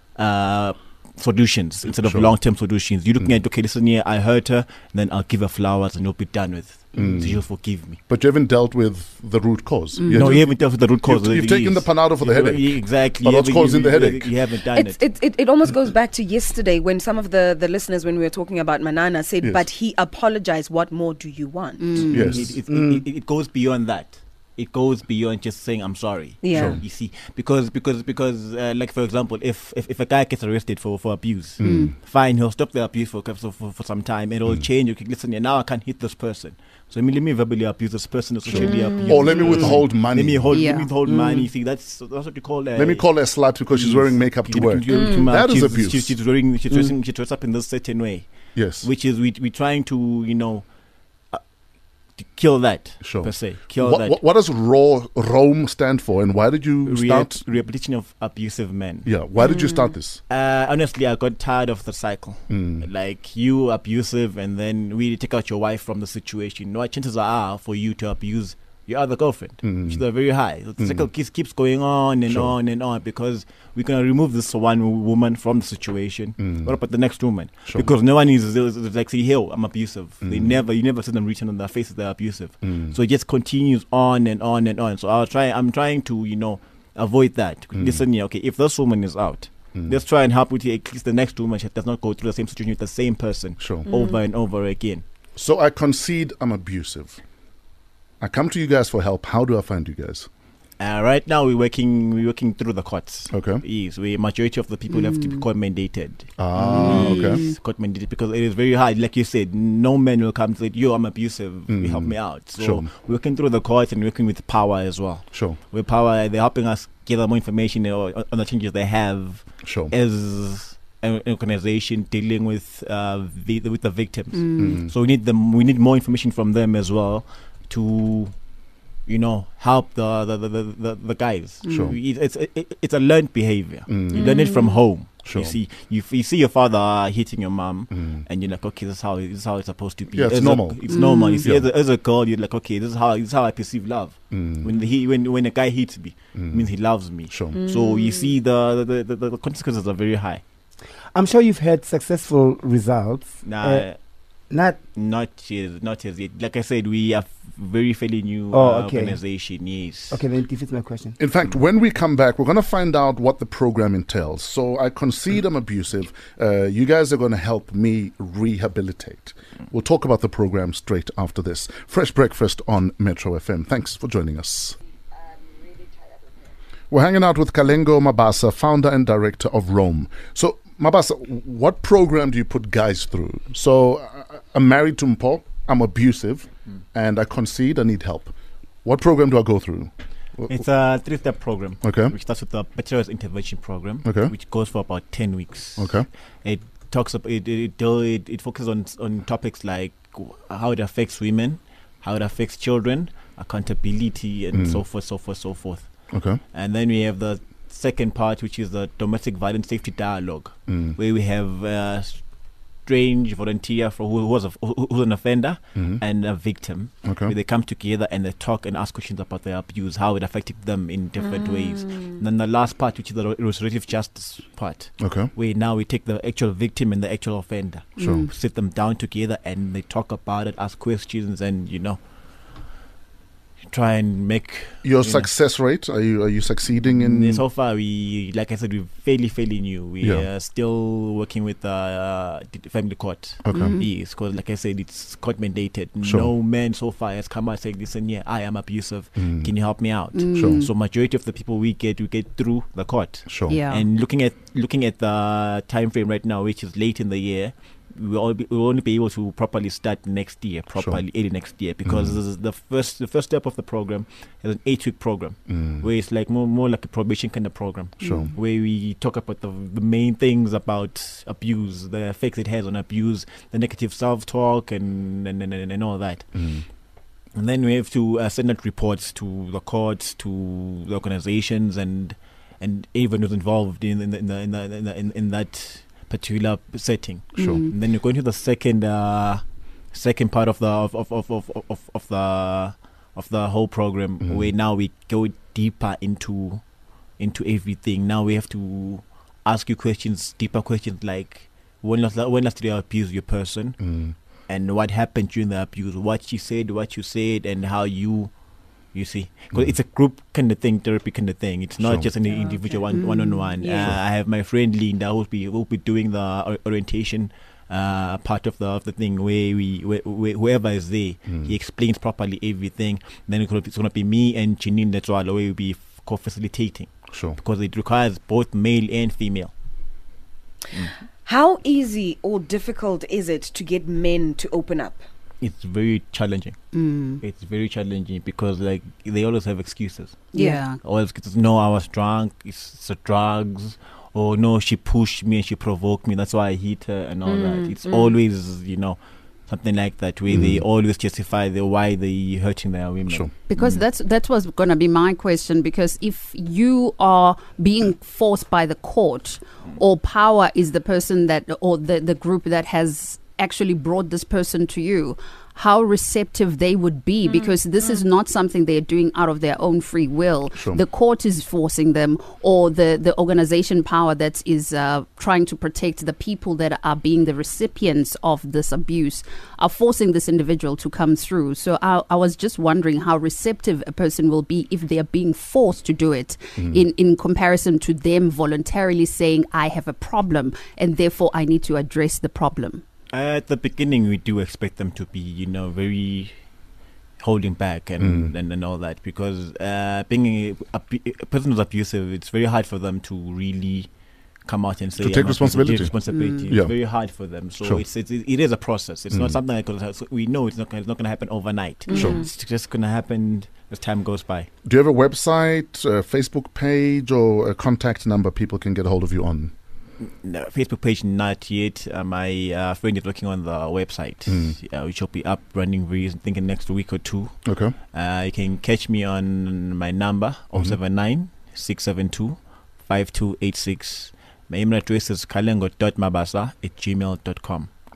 uh, solutions instead of Sure. Mm. long term solutions. You're looking at okay, listen here, I hurt her, then I'll give her flowers and it'll be done with. Mm. So she'll forgive me. But you haven't dealt with the root cause. You Mm. no, haven't- you haven't dealt with the root cause. you've, you've taken the panado for the You- headache. you- Exactly. But you what's haven't- you- causing the you- headache? You haven't done It's, it. it, it, it almost goes back to yesterday when some of the, the listeners, when we were talking about Manana, said, Yes. but he apologized. What more do you want? Yes. Mm. It, it, it, it goes beyond that. It goes beyond just saying I'm sorry. Yeah. Sure. You see, because because because uh, like for example, if, if if a guy gets arrested for for abuse, Mm. fine, he'll stop the abuse for for, for, for some time. It'll change. Okay, listen, yeah, now I can't hit this person. So let me let me verbally abuse this person. Or socially abuse Or Oh, let this me person. withhold money. Mm. Let me hold. Let Yeah. me withhold money. You see, that's that's what you call. Uh, Let me call her slut because she's wearing makeup to you- work. Mm. you- you- That is she's- abuse. She's, she's wearing. She's dressing. She dressed up in this certain way Yes. which is we we trying to you know uh, to kill that Sure. per se kill What, that what, what does raw, Rome stand for and why did you Rea- start? rehabilitation of abusive men. Yeah, why did you start this? Uh, honestly, I got tired of the cycle. Mm. Like you abusive, and then we take out your wife from the situation. What chances are for you to abuse your other girlfriend? Which are very high. The cycle keeps keeps going on and Mm. Sure. on and on because we're gonna remove this one woman from the situation. What about the next woman? Mm. Sure. Because no one is, is, is like say, "Hell, I'm abusive." They never, you never see them written on their faces they're abusive. So it just continues on and on and on. So I'll try. I'm trying to, you know, avoid that. Listen, here, okay, if this woman is out. Let's try and help with it. At least the next woman she does not go through the same situation with the same person Sure. over and over again. So I concede I'm abusive. I come to you guys for help. How do I find you guys? Uh, right now, we're working. We're working through the courts. Okay. Yes, we majority of the people have to be court mandated. Ah, okay. Yes, Court mandated because it is very hard. Like you said, no man will come to say, "Yo, I'm abusive. You help me out." So Mm-hmm. Sure. working through the courts and working with power as well. Sure, With power, they're helping us gather more information on on the changes they have sure. as an organization dealing with uh, the, with the victims. So we need them. We need more information from them as well to, you know, help the the the, the, the, the guys. Sure. It- It's it, it's a learned behavior. Mm. You learn it from home. Sure. You see, you, f- you see your father hitting your mom, Mm. and you're like, okay, this is how this is how it's supposed to be. Yeah, it's As a- normal. Mm. it's normal. You see, Yeah. as, a, as a girl, you're like, okay, this is how this is how I perceive love. Mm. When he when when a guy hits me, it means he loves me. Sure. So Mm. you see, the the, the, the consequences are very high. I'm sure you've had successful results. Nah, Uh, not not as not as yet. Like I said, we are very fairly new Oh, uh, okay. organization. Yes. okay. Then defeats my question. In fact, when we come back, we're going to find out what the program entails. So I concede I'm abusive. Uh, you guys are going to help me rehabilitate. We'll talk about the program straight after this. Fresh breakfast on Metro FM. Thanks for joining us. We're hanging out with Kalengo Mabasa, founder and director of Rome. So, Mabasa, what program do you put guys through? So, I- I'm married to Mpo, I'm abusive, and I concede I need help. What program do I go through? It's a three-step program. Okay. Which starts with the materials intervention program. Okay. Which goes for about ten weeks. Okay. It talks about it. It it, deal- it, it focuses on on topics like w- how it affects women, how it affects children, accountability, and so forth, so forth, so forth. Okay. And then we have the second part, which is the domestic violence safety dialogue, Mm. where we have a strange volunteer for who was a, who was an offender and a victim. Mm-hmm. Okay. Where they come together and they talk and ask questions about their abuse, how it affected them in different Mm. ways. then the last part, which is the restorative justice part, Okay. where now we take the actual victim and the actual offender, Sure. Mm. sit them down together and they talk about it, ask questions, and you know, try and make Your you know. success rate are you are you succeeding in? Mm, so far, we like I said, we're fairly fairly new. We Yeah. are still working with uh, the family court. Okay. Yes, because like I said, it's court mandated. Hmm. Sure. No man so far has come out saying, "Listen, yeah, I am abusive. Mm. Can you help me out?" Sure. So majority of the people we get, we get through the court. Sure. Yeah. And looking at looking at the time frame right now, which is late in the year, we will, be, we will only be able to properly start next year, properly early next year, because Mm. this is the first the first step of the program is an eight week program Mm. where it's like more more like a probation kind of program Mm. Sure. where we talk about the, the main things about abuse, the effects it has on abuse, the negative self talk, and and, and and and all that. Mm. And then we have to uh, send out reports to the courts, to the organizations, and and everyone who's involved in in the, in, the, in, the, in, the, in, in that particular setting. Sure. Mm. And then you're going to the second uh, second part of the of of of of, of, of the of the whole program Mhm. where now we go deeper into into everything. Now we have to ask you questions, deeper questions like when last when last did you abuse your person Mm. and what happened during the abuse, what she said, what you said, and how you you see because Mhm. it's a group kind of thing therapy kind of thing it's not Sure. just an Yeah, individual okay. one one on one Mm, yeah. Uh, i have my friend linda who'll be will be doing the or- orientation uh part of the of the thing where we where, where, whoever is there Mm. he explains properly everything then it's gonna, be- it's gonna be me and janine that's all where we'll be f- co-facilitating Sure. because it requires both male and female How easy or difficult is it to get men to open up? it's very challenging Mm. it's very challenging because like they always have excuses Yeah. or else it's no, I was drunk. It's, it's the drugs. Or no, she pushed me and she provoked me. That's why I hit her and all Mm, that. It's mm. always you know something like that where they Mm. always justify the why they hurting their women. Sure. Because Mm. that's that was going to be my question. Because if you are being forced by the court, or power is the person that or the the group that has actually brought this person to you, how receptive they would be? Because this is not something they're doing out of their own free will. Sure. The court is forcing them, or the the organization power that is uh, trying to protect the people that are being the recipients of this abuse are forcing this individual to come through. So I, I was just wondering how receptive a person will be if they are being forced to do it, Hmm. Mm. in in comparison to them voluntarily saying I have a problem and therefore I need to address the problem. At the beginning, we do expect them to be you know very holding back and Mm. and, and all that because uh, being a, abu- a person who's abusive, it's very hard for them to really come out and say To take "I'm not responsibility." responsibility. Mm. It's Yeah. very hard for them. So Sure. it's, it's it is a process. It's Mm. not something that so we know it's not gonna- it's not going to happen overnight. Sure. It's just going to happen as time goes by. Do you have a website, a Facebook page, or a contact number people can get a hold of you on? No, Facebook page not yet. Uh, my uh, friend is working on the website, Mm. uh, which will be up running very soon, thinking next week or two. Okay. Uh, you can catch me on my number Mhm. of seven nine six seven two five two eight six. My email address is kalengo.mabasa at gmail.com.